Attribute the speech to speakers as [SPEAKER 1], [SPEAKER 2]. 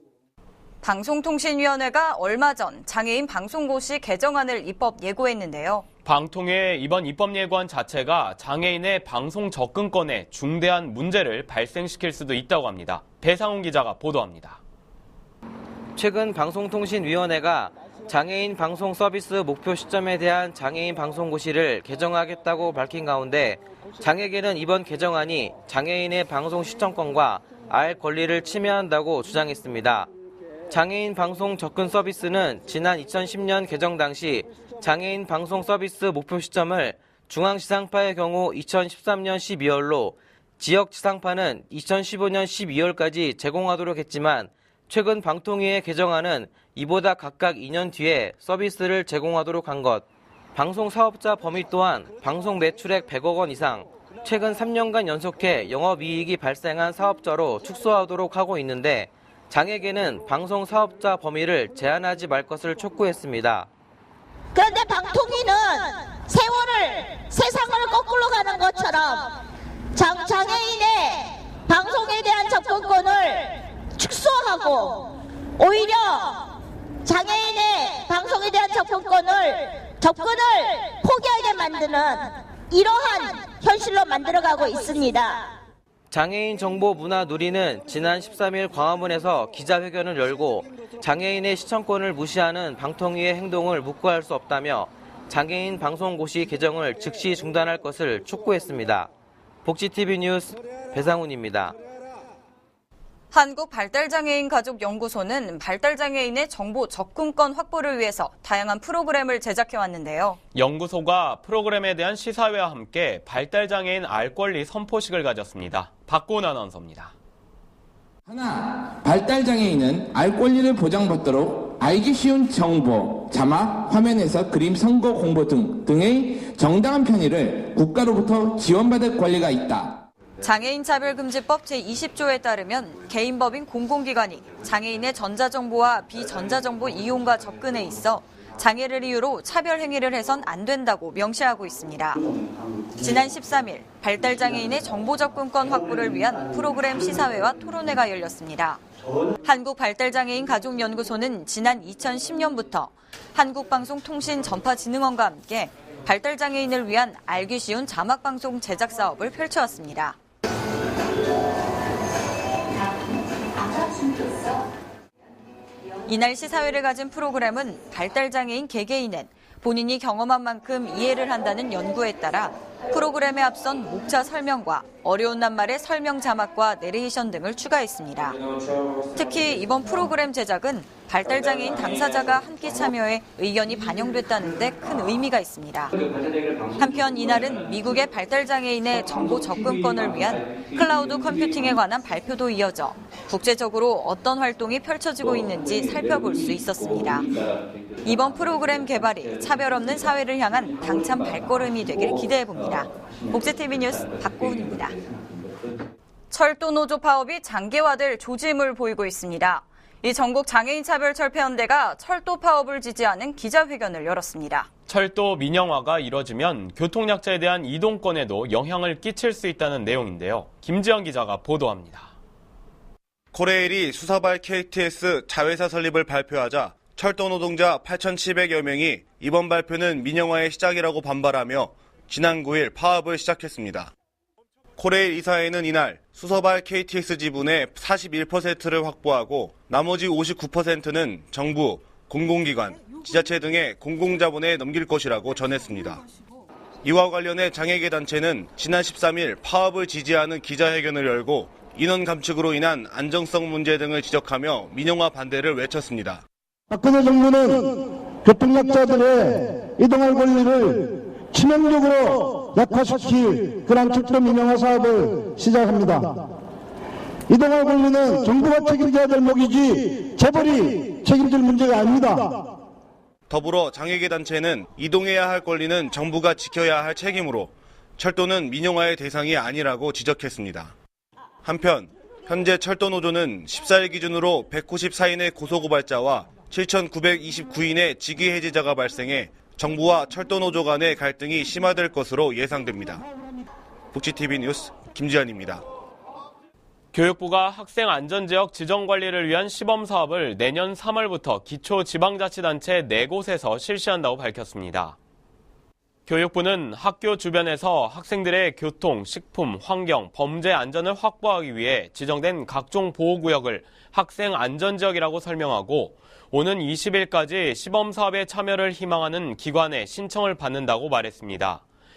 [SPEAKER 1] 방송통신위원회가 얼마 전 장애인 방송고시 개정안을 입법 예고했는데요.
[SPEAKER 2] 방통위의 이번 입법 예고안 자체가 장애인의 방송 접근권에 중대한 문제를 발생시킬 수도 있다고 합니다. 배상훈 기자가 보도합니다.
[SPEAKER 3] 최근 방송통신위원회가 장애인 방송 서비스 목표 시점에 대한 장애인 방송 고시를 개정하겠다고 밝힌 가운데 장애계는 이번 개정안이 장애인의 방송 시청권과 알 권리를 침해한다고 주장했습니다. 장애인 방송 접근 서비스는 지난 2010년 개정 당시 장애인 방송 서비스 목표 시점을 중앙지상파의 경우 2013년 12월로 지역 지상파는 2015년 12월까지 제공하도록 했지만 최근 방통위의 개정안은 이보다 각각 2년 뒤에 서비스를 제공하도록 한 것. 방송 사업자 범위 또한 방송 매출액 100억 원 이상, 최근 3년간 연속해 영업이익이 발생한 사업자로 축소하도록 하고 있는데 장애계는 방송 사업자 범위를 제한하지 말 것을 촉구했습니다.
[SPEAKER 4] 그런데 방통위는 세월을 세상을 거꾸로 가는 것처럼 장, 장애인의 방송에 대한 접근권을 축소하고 오히려 장애인의 방송에 대한 접근권을 접근을 포기하게 만드는 이러한 현실로 만들어가고 있습니다.
[SPEAKER 3] 장애인 정보 문화 누리는 지난 13일 광화문에서 기자회견을 열고 장애인의 시청권을 무시하는 방통위의 행동을 묵고할 수 없다며 장애인 방송고시 개정을 즉시 중단할 것을 촉구했습니다. 복지TV 뉴스 배상훈입니다.
[SPEAKER 1] 한국발달장애인 가족연구소는 발달장애인의 정보 접근권 확보를 위해서 다양한 프로그램을 제작해왔는데요.
[SPEAKER 2] 연구소가 프로그램에 대한 시사회와 함께 발달장애인 알 권리 선포식을 가졌습니다. 박고은 아나운서입니다.
[SPEAKER 5] 하나, 발달장애인은 알 권리를 보장받도록 알기 쉬운 정보, 자막, 화면에서 그림, 선거 공보 등, 등의 정당한 편의를 국가로부터 지원받을 권리가 있다.
[SPEAKER 1] 장애인 차별금지법 제20조에 따르면 개인법인 공공기관이 장애인의 전자정보와 비전자정보 이용과 접근에 있어 장애를 이유로 차별 행위를 해선 안 된다고 명시하고 있습니다. 지난 13일 발달 장애인의 정보 접근권 확보를 위한 프로그램 시사회와 토론회가 열렸습니다. 한국발달장애인 가족연구소는 지난 2010년부터 한국방송통신전파진흥원과 함께 발달장애인을 위한 알기 쉬운 자막방송 제작 사업을 펼쳐왔습니다. 이날 시사회를 가진 프로그램은 발달장애인 개개인은 본인이 경험한 만큼 이해를 한다는 연구에 따라 프로그램에 앞선 목차 설명과 어려운 낱말의 설명 자막과 내레이션 등을 추가했습니다. 특히 이번 프로그램 제작은 발달장애인 당사자가 함께 참여해 의견이 반영됐다는 데 큰 의미가 있습니다. 한편 이날은 미국의 발달장애인의 정보 접근권을 위한 클라우드 컴퓨팅에 관한 발표도 이어져 국제적으로 어떤 활동이 펼쳐지고 있는지 살펴볼 수 있었습니다. 이번 프로그램 개발이 차별 없는 사회를 향한 당찬 발걸음이 되길 기대해 봅니다. 복제TV 뉴스 박고은입니다. 철도 노조 파업이 장기화될 조짐을 보이고 있습니다. 이 전국 장애인 차별 철폐연대가 철도 파업을 지지하는 기자회견을 열었습니다.
[SPEAKER 2] 철도 민영화가 이뤄지면 교통약자에 대한 이동권에도 영향을 끼칠 수 있다는 내용인데요. 김지영 기자가 보도합니다.
[SPEAKER 6] 코레일이 수사발 KTS 자회사 설립을 발표하자 철도 노동자 8,700여 명이 이번 발표는 민영화의 시작이라고 반발하며 지난 9일 파업을 시작했습니다. 코레일 이사회는 이날 수서발 KTX 지분의 41%를 확보하고 나머지 59%는 정부, 공공기관, 지자체 등의 공공자본에 넘길 것이라고 전했습니다. 이와 관련해 장애계 단체는 지난 13일 파업을 지지하는 기자회견을 열고 인원 감축으로 인한 안정성 문제 등을 지적하며 민영화 반대를 외쳤습니다.
[SPEAKER 7] 박근혜 정부는 교통약자들의 이동할 권리를 치명적으로 약화시킬 그런 철도 민영화 사업을 시작합니다. 이동할 권리는 정부가 책임져야 될 목이지 재벌이 책임질 문제가 아닙니다.
[SPEAKER 6] 더불어 장애계 단체는 이동해야 할 권리는 정부가 지켜야 할 책임으로 철도는 민영화의 대상이 아니라고 지적했습니다. 한편 현재 철도 노조는 14일 기준으로 194인의 고소고발자와 7,929인의 직위 해지자가 발생해 정부와 철도 노조 간의 갈등이 심화될 것으로 예상됩니다. 복지TV 뉴스 김지현입니다.
[SPEAKER 2] 교육부가 학생 안전지역 지정 관리를 위한 시범 사업을 내년 3월부터 기초 지방자치단체 4곳에서 실시한다고 밝혔습니다. 교육부는 학교 주변에서 학생들의 교통, 식품, 환경, 범죄 안전을 확보하기 위해 지정된 각종 보호구역을 학생 안전지역이라고 설명하고 오는 20일까지 시범 사업에 참여를 희망하는 기관에 신청을 받는다고 말했습니다.